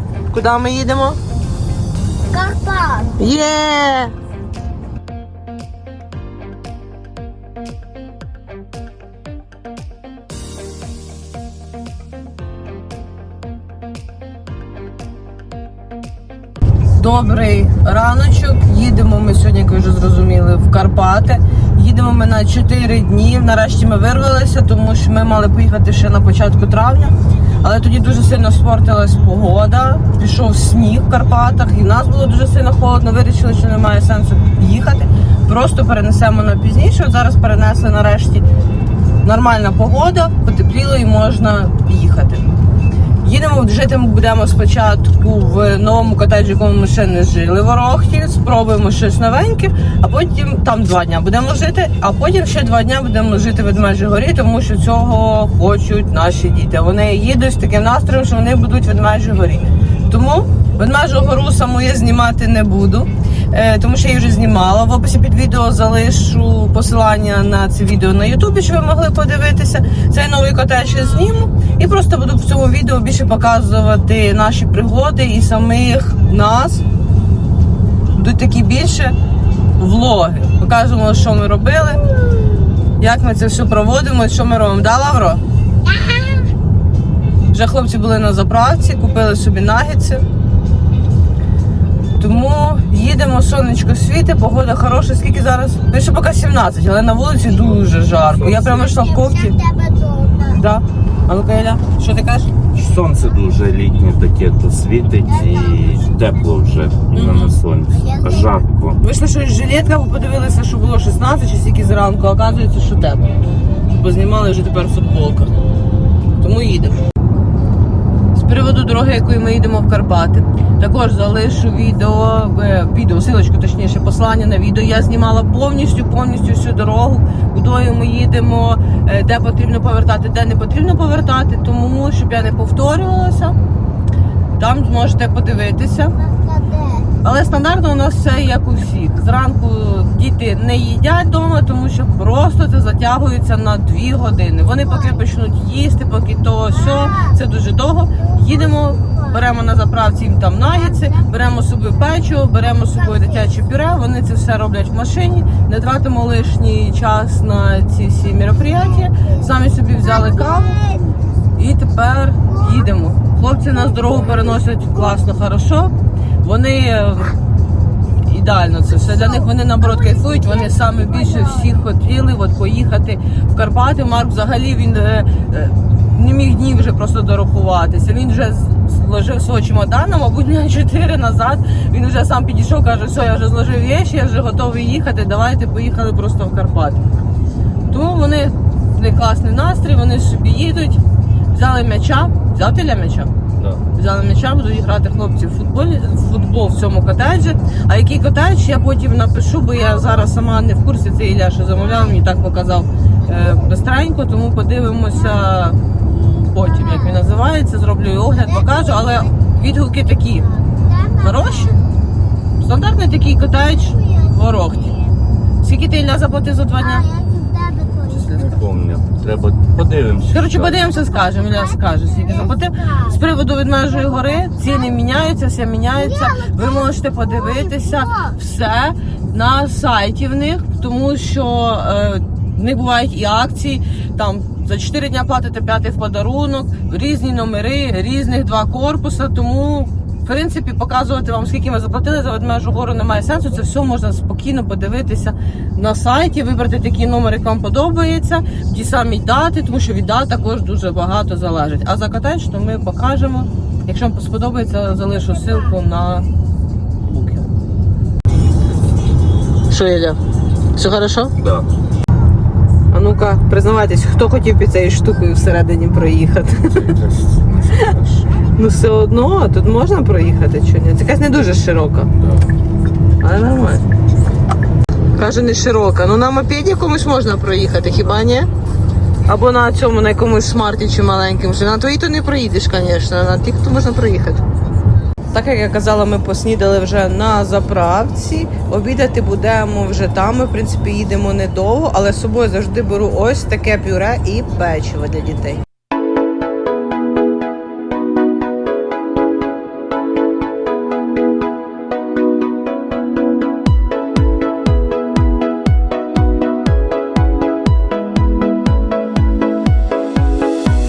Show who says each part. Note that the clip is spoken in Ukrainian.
Speaker 1: Куди ми їдемо?
Speaker 2: Карпат.
Speaker 1: Є! Добрий раночок. Їдемо ми сьогодні, як ви вже зрозуміли, в Карпати. Їдемо ми на 4 дні. Нарешті ми вирвалися, тому що ми мали поїхати ще на початку травня. Але тоді дуже сильно спортилась погода. Пішов сніг в Карпатах, і в нас було дуже сильно холодно. Вирішили, що немає сенсу їхати. Просто перенесемо на пізніше. Зараз перенесли нарешті нормальна погода, потепліло і можна їхати. Їдемо жити ми будемо спочатку в новому котеджі, якому ми ще не жили в Орохті. Спробуємо щось новеньке, а потім там два дня будемо жити, а потім ще два дня будемо жити в Ведмежій горі, тому що цього хочуть наші діти. Вони їдуть з таким настроєм, що вони будуть в Ведмежій горі. Тому Ведмежу гору саму я знімати не буду, е, тому що я її вже знімала. В описі під відео залишу посилання на це відео на Ютубі, щоб ви могли подивитися. Цей новий котеж я зніму. І просто буду в цьому відео більше показувати наші пригоди і самих нас. Будуть такі більше влоги. Покажемо, що ми робили, як ми це все проводимо, і що ми робимо. Да, Лавро? Вже хлопці були на заправці, купили собі нагідси. Тому їдемо, сонечко світе, погода хороша. Скільки зараз? Пише поки 17, але на вулиці дуже жарко. Я прямо йшла в кофті. Да. А ну Кайля, що ти кажеш?
Speaker 3: Сонце дуже літнє таке, то світить і тепло вже на сонці. А жарко.
Speaker 1: Вийшло, що жилетка, бо подивилися, що було 16 чи стільки зранку, а оказується, що тепло. Бо знімали вже тепер футболка. Тому їдемо. Приводу дороги, якою ми їдемо в Карпати, також залишу відео, е, відео, силочку, точніше, послання на відео. Я знімала повністю, повністю всю дорогу, кудою ми їдемо, е, де потрібно повертати, де не потрібно повертати, тому щоб я не повторювалася. Там зможете подивитися. Але стандартно у нас все як у всіх. Зранку діти не їдять вдома, тому що просто це затягується на дві години. Вони поки почнуть їсти, поки то все, це дуже довго. Їдемо, беремо на заправці їм там нагідси, беремо з собою печиво, беремо з собою дитяче пюре. Вони це все роблять в машині. Не тратимо лишній час на ці всі мероприятия. Самі собі взяли каву. І тепер їдемо. Хлопці нас дорогу переносять класно, хорошо. Вони е, ідеально це все. Для них вони наоборот кайфують. Вони саме більше всіх хотіли от, поїхати в Карпати. Марк взагалі він е, е, не міг днів вже просто дорахуватися. Він вже зложив свого чемодана, мабуть, на 4 назад. Він вже сам підійшов, каже, все, я вже зложив віші, я вже готовий їхати. Давайте поїхали просто в Карпати. Тому вони в класний настрій, вони собі їдуть, взяли м'яча, взяв ти для м'яча. Взяли м'яча, будуть грати хлопці в футбол, футбол в цьому котеджі. А який котедж, я потім напишу, бо я зараз сама не в курсі. Це Ілля, що замовляв, мені так показав е, бистренько, тому подивимося потім, як він називається. Зроблю і огляд, покажу, але відгуки такі хороші. Стандартний такий котедж в Орохті. Скільки ти Ілля заплатив за два дня?
Speaker 3: Не. Треба подивимося.
Speaker 1: Коротше, подивимося, скажемо. Ілля скаже, скільки заплатив. З приводу відмежої гори ціни міняються, все міняється. Ви можете подивитися все на сайті в них, тому що е, них бувають і акції. Там за 4 дня платите п'ятий в подарунок, різні номери, різних два корпуси. Тому. В принципі, показувати вам, скільки ми заплатили за ведмежу гору, немає сенсу. Це все можна спокійно подивитися на сайті, вибрати такий номер, як вам подобається, ті самі дати, тому що від дат також дуже багато залежить. А за котедж то ми покажемо. Якщо вам сподобається, залишу ссылку на букінг. Що, Ілля? Все хорошо?
Speaker 3: Да.
Speaker 1: А ну-ка, признавайтесь, хто хотів під цією штукою всередині проїхати? Ну все одно, тут можна проїхати чи ні? Це якась не дуже широка. Але нормально. Каже, не широка. Ну на мопеді якомусь можна проїхати, хіба ні? Або на цьому, на якомусь смарті чи маленькому. Вже На твої то не проїдеш, звісно, на тих, то можна проїхати. Так як я казала, ми поснідали вже на заправці. Обідати будемо вже там. Ми, в принципі, їдемо недовго, але з собою завжди беру ось таке пюре і печиво для дітей.